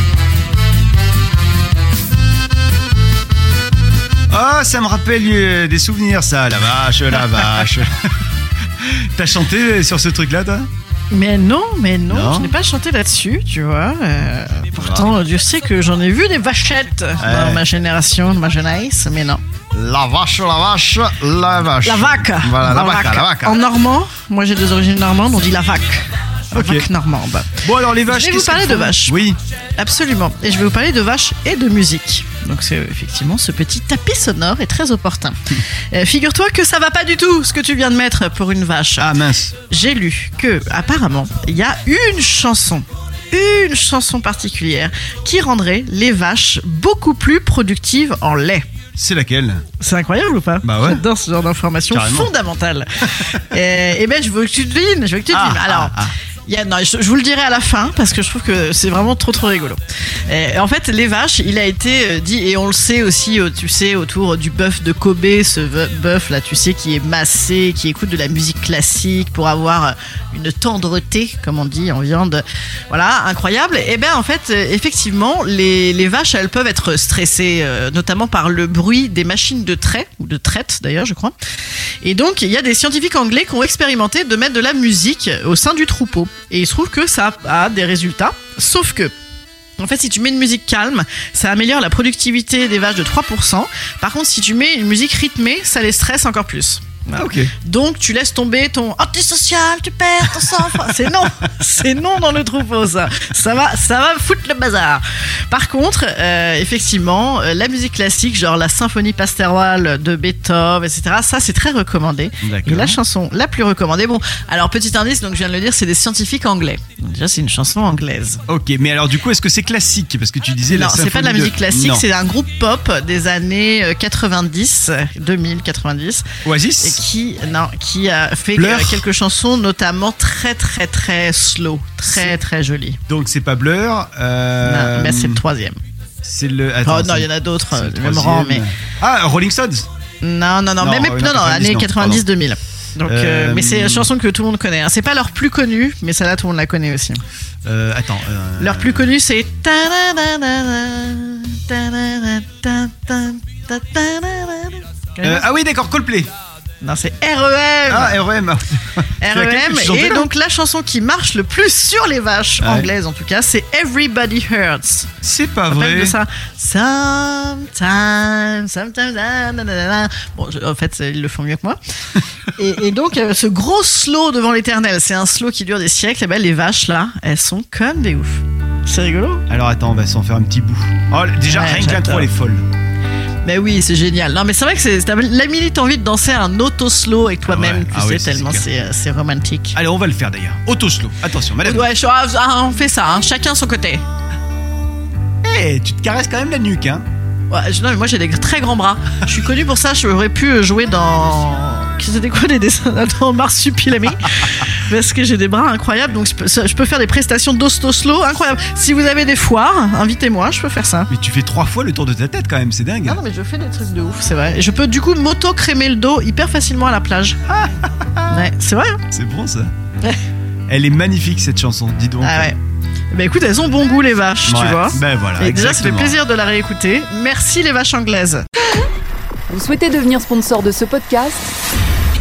Ah, ça me rappelle euh, des souvenirs, ça. La vache, la vache. T'as chanté sur ce truc-là, toi Mais non, mais non, Non. je n'ai pas chanté là-dessus, tu vois. euh, pourtant, Dieu sait que j'en ai vu des vachettes dans ma génération, dans ma jeunesse, mais non. La vache, la vache, la vache. La vaque Voilà, la, vaca, la vaca. En normand, moi j'ai des origines normandes, on dit la vaque. La Ok. vaque normande. Bon, alors les vaches. vais vous qu'est-ce parler qu'elles de font vaches. Oui. Absolument. Et je vais vous parler de vaches et de musique. Donc c'est euh, effectivement ce petit tapis sonore est très opportun. Euh, Figure-toi que ça va pas du tout ce que tu viens de mettre pour une vache. Ah mince. j'ai lu que apparemment il y a une chanson une chanson particulière qui rendrait les vaches beaucoup plus productives en lait. C'est laquelle C'est incroyable ou pas Bah ouais. J'adore ce genre d'information Carrément. fondamentale. et, ben je veux que tu devines, je veux que tu Ah, devines. Alors, ah, ah. il y a- non, je, je vous le dirai à la fin parce que je trouve que c'est vraiment trop trop rigolo. Et en fait, les vaches, il a été euh, dit et on le sait aussi, euh, tu sais, autour du bœuf de Kobe, ce ve- bœuf là, tu sais, qui est massé, qui écoute de la musique classique pour avoir euh, une tendreté, comme on dit en viande. Voilà, incroyable. Et ben en fait, euh, effectivement, les, les vaches, elles peuvent être stressées, euh, notamment par le bruit des machines de trait ou de traite d'ailleurs, je crois. Et donc, il y a des scientifiques anglais qui ont expérimenté de mettre de la musique au sein du troupeau. Et il se trouve que ça a des résultats. Sauf que, en fait, si tu mets une musique calme, ça améliore la productivité des vaches de 3%. Par contre, si tu mets une musique rythmée, ça les stresse encore plus. Ah, ok. Donc tu laisses tomber ton antisocial, tu perds ton sang-froid. C'est non, c'est non dans le troupeau ça. Ça va, ça va foutre le bazar. Par contre, euh, effectivement, euh, la musique classique, genre la symphonie pastorale de Beethoven, etc. Ça c'est très recommandé. Et D'accord. la chanson la plus recommandée, bon, alors petit indice, donc je viens de le dire, c'est des scientifiques anglais. Donc, déjà c'est une chanson anglaise. Ok, mais alors du coup, est-ce que c'est classique Parce que tu disais la Non, c'est pas de la symphonie musique classique, Non. c'est un groupe pop des années euh, 90, euh, 2000, 90 et Oasis qui non qui a fait Blur. euh, quelques chansons notamment très très très slow très très jolies Donc c'est pas Blur. euh, Non, mais c'est le troisième C'est le. oh Attends, non c'est- il y en a d'autres c'est euh, le du même rang mais troisième. Ah, Rolling Stones non non non, Non, même euh, non non 90, années non, 90 2000 donc, euh, Euh, mais c'est une chanson que tout le monde connaît. hein. C'est pas leur plus connue, mais celle-là tout le monde la connaît aussi. hein. Euh, Attends. euh, Leur plus connue, c'est. ta-da-da-da-da, ta-da-da-da-da, ta-da-da-da. euh, ah oui, d'accord, Coldplay. Non, c'est E REM. Ah, REM. REM. Et E donc la chanson qui marche le plus sur les vaches Ouais. anglaises en tout cas, c'est Everybody Hurts. C'est pas Rappelle vrai. de ça. Sometimes, sometimes, na, na, na, na. Bon, je- en fait, ils le font mieux que moi. et, et donc, euh, ce gros slow devant l'éternel, c'est un slow qui dure des siècles. Et ben, les vaches là, elles sont comme des oufs. C'est rigolo. Alors attends, on va s'en faire un petit bout. Oh, déjà, Ouais, rien que l'intro, j'adore. elle est folle. Mais oui, c'est génial. Non, mais c'est vrai que c'est, t'as la minute envie de danser un auto slow avec toi-même. ouais. Tu Ah sais oui, ça, tellement c'est c'est, euh, c'est romantique. Allez, on va le faire d'ailleurs. Autoslow. Attention, madame. Ouais, je- ah, ah, on fait ça. hein. Chacun son côté. Eh, tu te caresses quand même la nuque, hein. Ouais, je- non, mais moi j'ai des très grands bras. Je suis connue pour ça, j'aurais pu euh, jouer dans. C'était quoi les dessins dans Marsupilami Parce que j'ai des bras incroyables, donc je peux, ça- je peux faire des prestations d'ostoslo incroyables. Si vous avez des foires, invitez-moi, je peux faire ça. Mais tu fais trois fois le tour de ta tête quand même, c'est dingue. hein. Ah non, mais je fais des trucs de ouf, c'est vrai. Et je peux du coup m'auto-crémer le dos hyper facilement à la plage. Ouais, c'est vrai, hein C'est bon ça. elle est magnifique cette chanson, dis donc. Ah ouais. Bah écoute, elles ont bon goût les vaches, tu Ouais, vois. Ben voilà. Et déjà, ça fait exactement. plaisir de la réécouter. Merci les vaches anglaises. Vous souhaitez devenir sponsor de ce podcast